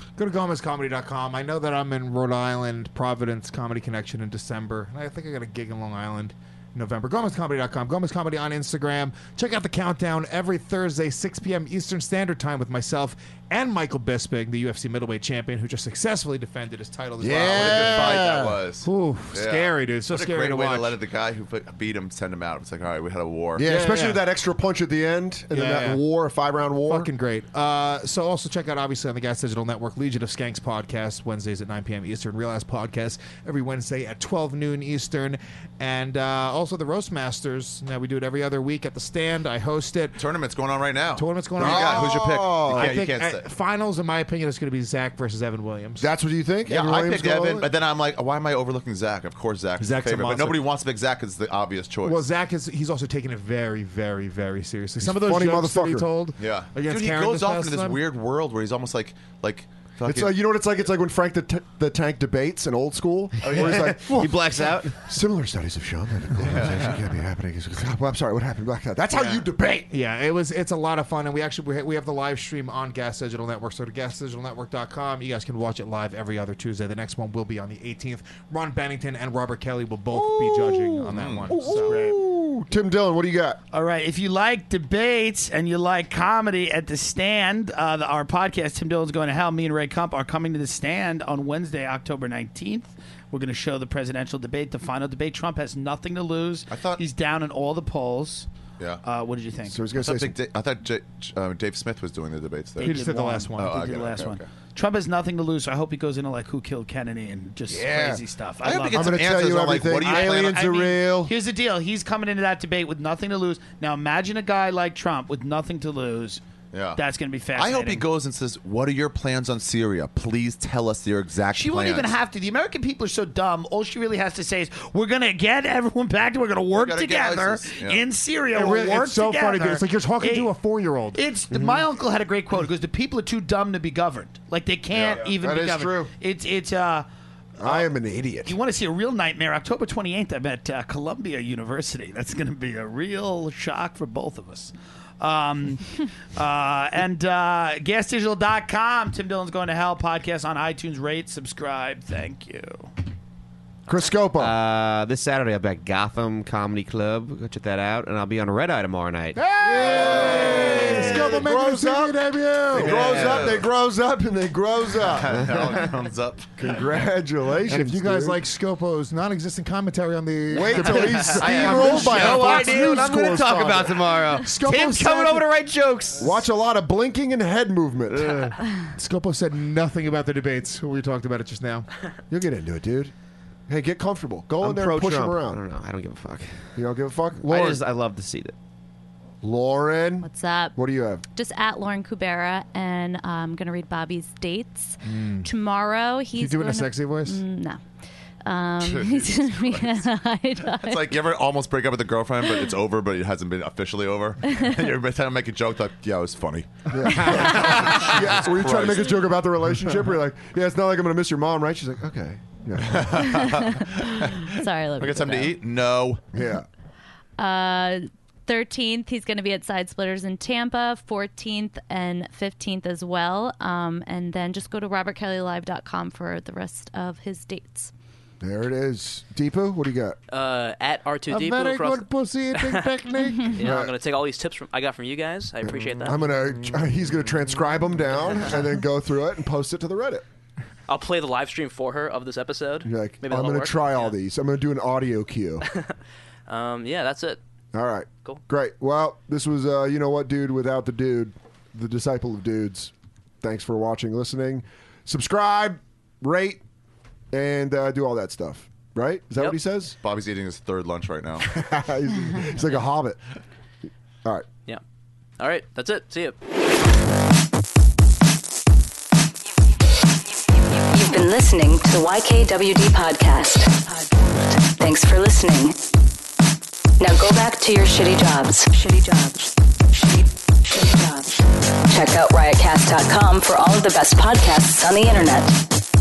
go to gomezcomedy.com. I know that I'm in Rhode Island Providence Comedy Connection in December, and I think I got a gig in Long Island. in November. GomezComedy.com. Gomez Comedy on Instagram. Check out the countdown every Thursday, 6 p.m. Eastern Standard Time with myself and Michael Bisping, the UFC middleweight champion, who just successfully defended his title. as well. Wow, what a good fight that was. Ooh, Yeah. scary, dude. So what a scary great to way watch. to let the guy who put- beat him send him out. It's like, all right, we had a war. Yeah, especially with that extra punch at the end and then Yeah, that yeah. war, five round war. Fucking great. Uh, so also check out obviously on the Gas Digital Network Legion of Skanks podcast Wednesdays at 9 p.m. Eastern. Real Ass podcast every Wednesday at 12 noon Eastern, and uh, also the Roast Masters. Now we do it every other week at the stand. I host it. Tournament's going on right now. Tournament's going Who on. you got? Who's your pick? You can't- I you think can't at finals, in my opinion, is going to be Zach versus Evan Williams. That's what you think? Yeah, I picked Evan, but then I'm like, why am I overlooking Zach? Of course, Zach. Zach's a favorite, but monster. nobody wants to pick Zach because the obvious choice. Well, Zach is he's also taking it very, very, very seriously. Some of He's a those funny jokes that he motherfucker. told, yeah, against dude, he Karen goes this off past into this time. weird world where he's almost like, like, It's fucking- like, you know what it's like? It's like when Frank the, t- the Tank debates in old school. Oh, yeah. where he's like, He blacks out. Similar studies have shown that globalization can't be happening. He's like, "Oh, I'm sorry, what happened? Blackout. That's how Yeah. you debate. Yeah, it was. It's a lot of fun, and we actually we ha- we have the live stream on Gas Digital Network. So to gasdigitalnetwork.com, you guys can watch it live every other Tuesday. The next one will be on the 18th. Ron Bennington and Robert Kelly will both be judging on that one. So. Ooh, Tim Dillon, what do you got? All right. If you like debates and you like comedy at the stand, uh, the, our podcast, Tim Dillon's Going to Hell, me and Ray Kump are coming to the stand on Wednesday, October 19th. We're going to show the presidential debate, the final debate. Trump has nothing to lose. I thought he's down in all the polls. Yeah. Uh, what did you think? I thought, Dick- I thought J- J- uh, Dave Smith was doing the debates there. He just did the last one. Oh, he okay, did the last okay, one. okay. Trump has nothing to lose, so I hope he goes into like who killed Kennedy and just Yeah. crazy stuff. I I hope he love gets I'm gonna some tell answers you on, like, everything. what do you plan Aliens on- are I mean, real. Here's the deal: he's coming into that debate with nothing to lose. Now imagine a guy like Trump with nothing to lose. Yeah. that's going to be I fascinating. hope he goes and says, "What are your plans on Syria? Please tell us your exact." She won't even have to. The American people are so dumb. All she really has to say is, "We're going to get everyone back. to We're going to work gotta get together ISIS." Yeah. in It Syria. We'll really- work it's so funny, dude. together." It's like you're talking It- to a Mm-hmm. four year old. It's my Mm-hmm. uncle had a great quote. It goes, "The people are too dumb to be governed. Like they can't Yeah. even That be is true. governed." It's it's uh. I am an idiot. You want to see a real nightmare? October 28th, I'm at uh, Columbia University. That's going to be a real shock for both of us. Um, uh, and uh, gasdigital.com. Tim Dillon's Going to Hell podcast on iTunes. Rate, subscribe. Thank you. Chris Scopo. Uh, this Saturday, I'll be at Gotham Comedy Club. Go check that out. And I'll be on Red Eye tomorrow night. Hey! Scopo making his TV debut. They grows Yeah. up, they grows up, and they grows It all up. comes up. Congratulations. And if you guys dude. like Scopo's non existent commentary on the. Wait till he's I have steamrolled by no a Fox idea what News I'm gonna score's talk father. about tomorrow. Scopo Tim's coming over to write jokes. Watch a lot of blinking and head movement. Scopo said nothing about the debates. We talked about it just now. You'll get into it, dude. Hey, get comfortable. Go in I'm there and push pro-Trump. him I around. don't know. I don't give a fuck. You don't give a fuck? Lauren. I, just, I love to see that. Lauren. What's up? What do you have? Just at Lauren Kubera, and uh, I'm gonna read Bobby's dates tomorrow. He's you doing a gonna- sexy voice? Mm, no. Um, he's gonna be It's like you ever almost break up with a girlfriend, but it's over, but it hasn't been officially over. and every time I make a joke, like, "Yeah, it was funny." yeah, were you trying to make a Christ. joke about the relationship? We're like, yeah, it's not like I'm going to miss your mom, right? She's like, okay. Yeah. Sorry, I love I you, got something to Kubera. eat? No. Yeah. Uh, 13th, he's going to be at Side Splitters in Tampa. 14th and 15th as well. Um, and then just go to robertkellylive.com for the rest of his dates. there it is. Deepu, what do you got? Uh, at R2D. pussy eating technique. You know, I'm gonna take all these tips from I got from you guys. I appreciate that. I'm going to, he's going to transcribe them down and then go through it and post it to the Reddit. I'll play the live stream for her of this episode. You're like, Maybe I'm that'll going to work. try all these. I'm going to do an audio cue. Um, yeah, that's it. All right. Cool. Great. Well, this was uh, you know what, dude, without the dude, the disciple of dudes. Thanks for watching, listening. Subscribe, rate, and uh, do all that stuff. Right? Is that what he says? Bobby's eating his third lunch right now. he's, he's like a hobbit. All right. Yeah. All right, that's it. See you. You've been listening to the YKWD podcast. Thanks for listening. Now go back to your shitty jobs. Shitty jobs. Shitty, shitty jobs. Check out riotcast.com for all of the best podcasts on the internet.